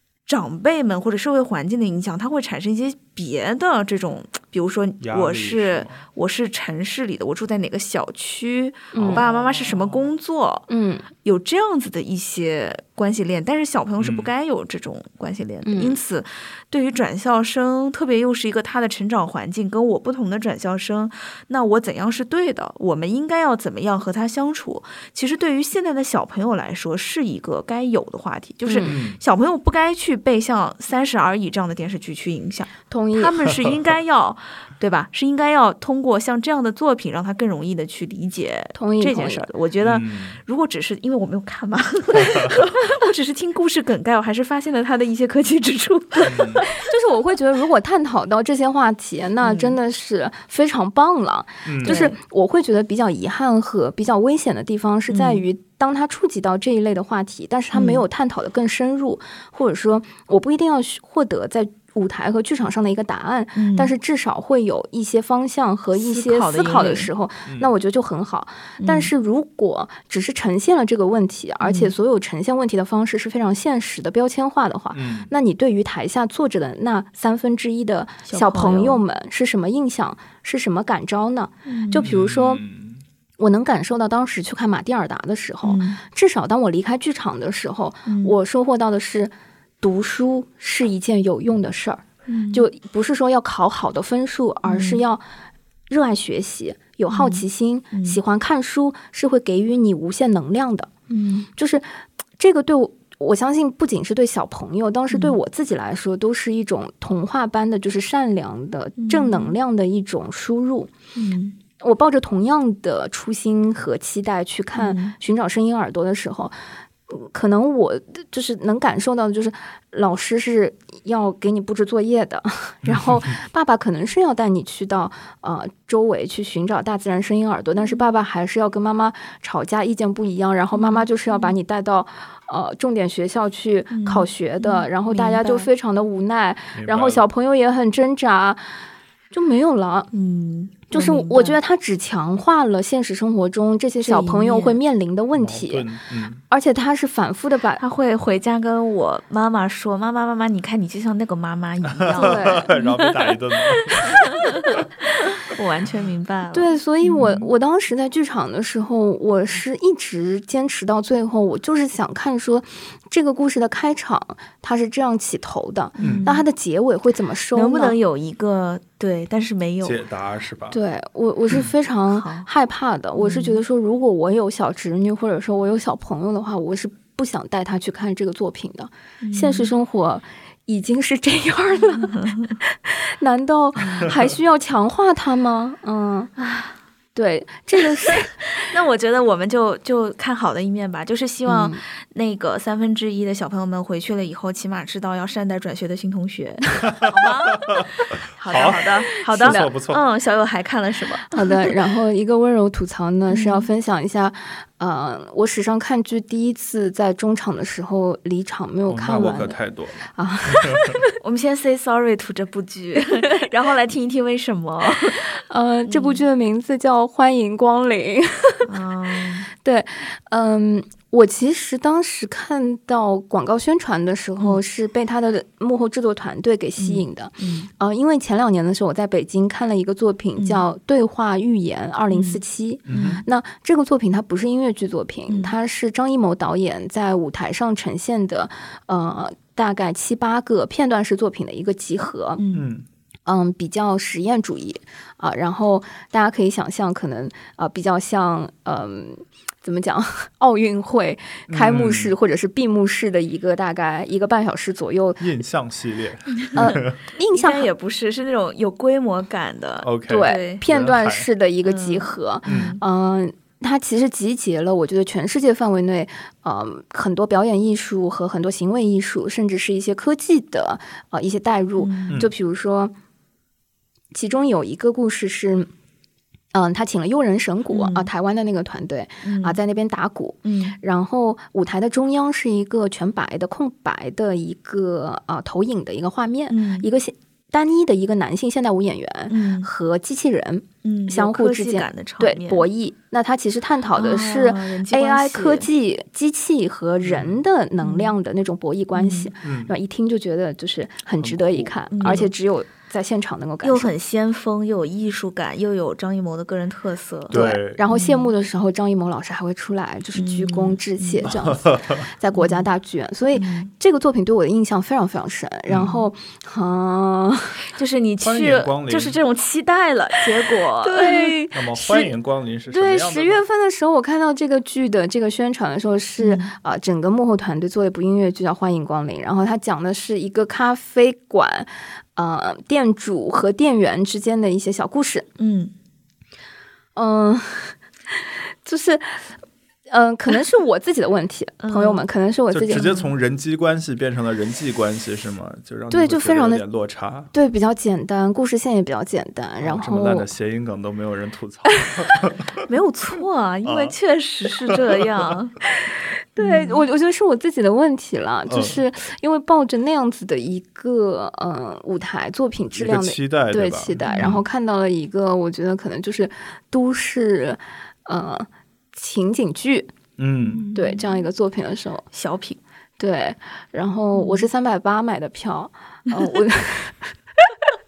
长辈们或者社会环境的影响，他会产生一些别的这种，比如说我是吗我是城市里的，我住在哪个小区，嗯我爸爸妈妈是什么工作，嗯有这样子的一些关系链，但是小朋友是不嗯该有这种关系链的。嗯因此，对于转校生，特别又是一个他的成长环境跟我不同的转校生，那我怎样是对的？我们应该要怎么样和他相处？其实对于现在的小朋友来说，是一个该有的话题，就是嗯小朋友不该去被像《三十而已》这样的电视剧去影响，同意他。们是应该要，对吧？是应该要通过像这样的作品，让他更容易的去理解同意这件事儿。我觉得。嗯如果只是因为我没有看嘛，我只是听故事梗概，我还是发现了他的一些可取之处。就是我会觉得，如果探讨到这些话题，那嗯真的是非常棒了。嗯就是我会觉得比较遗憾和比较危险的地方是在嗯于，当他触及到这一类的话题，但是他没有探讨的更深入，或者说我不一定要获得在舞台和剧场上的一个答案，但是至少会有一些方向和一些思考的时候，嗯。那我觉得就很好。但是如果只是呈现了这个问题，而且所有呈现问题的方式是非常现实的标签化的话，嗯。那你对于台下坐着的那三分之一的小小朋朋友友们是什么印象？是什么感召呢？就比如说，嗯。我能感受到当时去看马蒂尔达的时候，嗯。至少当我离开剧场的时候，我收获到的是，读书是一件有用的事儿，嗯。就不是说要考好的分数，而是要热爱学习，有好奇心，喜欢看书，是会给予你无限能量的。嗯。就是这个对我。我相信，不仅是对小朋友，当时对我自己来说，都是一种童话般的，就是善良的、正能量的一种输入。嗯。我抱着同样的初心和期待去看嗯《寻找声音耳朵》的时候，嗯可能我就是能感受到的，就是老师是要给你布置作业的，然后爸爸可能是要带你去到呃周围去寻找大自然声音耳朵，但是爸爸还是要跟妈妈吵架，意见不一样，然后妈妈就是要把你带到呃重点学校去考学的，嗯然后大家就非常的无奈，然后小朋友也很挣扎，就没有了。嗯，就是我觉得它只强化了现实生活中这些小朋友会面临的问题，嗯而且他是反复的把他会回家跟我妈妈说：“妈妈，妈妈，你看你就像那个妈妈一样。对 然后被打一顿？” 我完全明白了。对，所以我我当时在剧场的时候，我是一直坚持到最后，我就是想看说这个故事的开场它是这样起头的，嗯那它的结尾会怎么收呢？能不能有一个对？但是没有。解答是吧？对我，我是非常害怕的。我是觉得说，如果我有小侄女，或者说我有小朋友的话，我是不想带他去看这个作品的。现实生活已经是这样了，难道还需要强化它吗？嗯，对，这个是 那我觉得我们就就看好的一面吧，就是希望嗯那个三分之一的小朋友们回去了以后，起码知道要善待转学的新同学，好吗？好的，好好的，好的，不错不错嗯，小友还看了什么？好的。然后一个温柔吐槽呢，是要分享一下，呃，我史上看剧第一次在中场的时候离场没有看完我可太多啊。我们先 say sorry to 这部剧，然后来听一听为什么。呃，这部剧的名字叫《欢迎光临》。嗯对，嗯，我其实当时看到广告宣传的时候，是被他的幕后制作团队给吸引的。嗯呃，因为前两年的时候，我在北京看了一个作品叫《对话预言二零四七》。嗯那这个作品它不是音乐剧作品，嗯它是张艺谋导演在舞台上呈现的，呃，大概七八个片段式作品的一个集合。嗯嗯嗯，比较实验主义啊、然后大家可以想象，可能呃比较像嗯。怎么讲？奥运会开幕式嗯或者是闭幕式的一个大概一个半小时左右，印象系列 呃，印象也不是，是那种有规模感的。，OK，对对片段式的一个集合。嗯嗯，它其实集结了我觉得全世界范围内，呃，很多表演艺术和很多行为艺术，甚至是一些科技的呃一些代入。嗯就比如说，其中有一个故事是。嗯，他请了悠人神鼓啊、嗯台湾的那个团队嗯。啊，在那边打鼓，嗯。然后舞台的中央是一个全白的空白的一个啊、投影的一个画面，嗯。一个现单一的一个男性现代舞演员嗯。和机器人嗯，相互之间对博弈。那他其实探讨的是 AI 科技、机器和人的能量的那种博弈关系。嗯。一听就觉得就是很值得一看，嗯而且只有在现场能够感受。又很先锋，又有艺术感，又有张艺谋的个人特色。对然后谢幕的时候，张艺谋老师还会出来，就是鞠躬致谢 这样子，在国家大剧院。所以嗯这个作品对我的印象非常非常深。然后，嗯，就是你去就是这种期待了，结果 对。那么欢迎光临是什么对？十月份的时候，我看到这个剧的这个宣传的时候是，啊、嗯整个幕后团队做了一部音乐剧叫《欢迎光临》，然后它讲的是一个咖啡馆，呃，店主和店员之间的一些小故事。嗯，嗯，就是，嗯、可能是我自己的问题，嗯朋友们，可能是我自己直接从人际关系变成了人际关系是吗？就让对就非常的落差。对比较简单，故事线也比较简单，然哦这么烂后的谐音梗都没有人吐槽，没有错啊，因为啊确实是这样。对我，我觉得是我自己的问题了，就嗯是因为抱着那样子的一个嗯舞台作品质量的期待？对期待，然后看到了一个我觉得可能就是都市呃情景剧。嗯，对这样一个作品的时候，小品，对，然后我是三百八买的票，呃，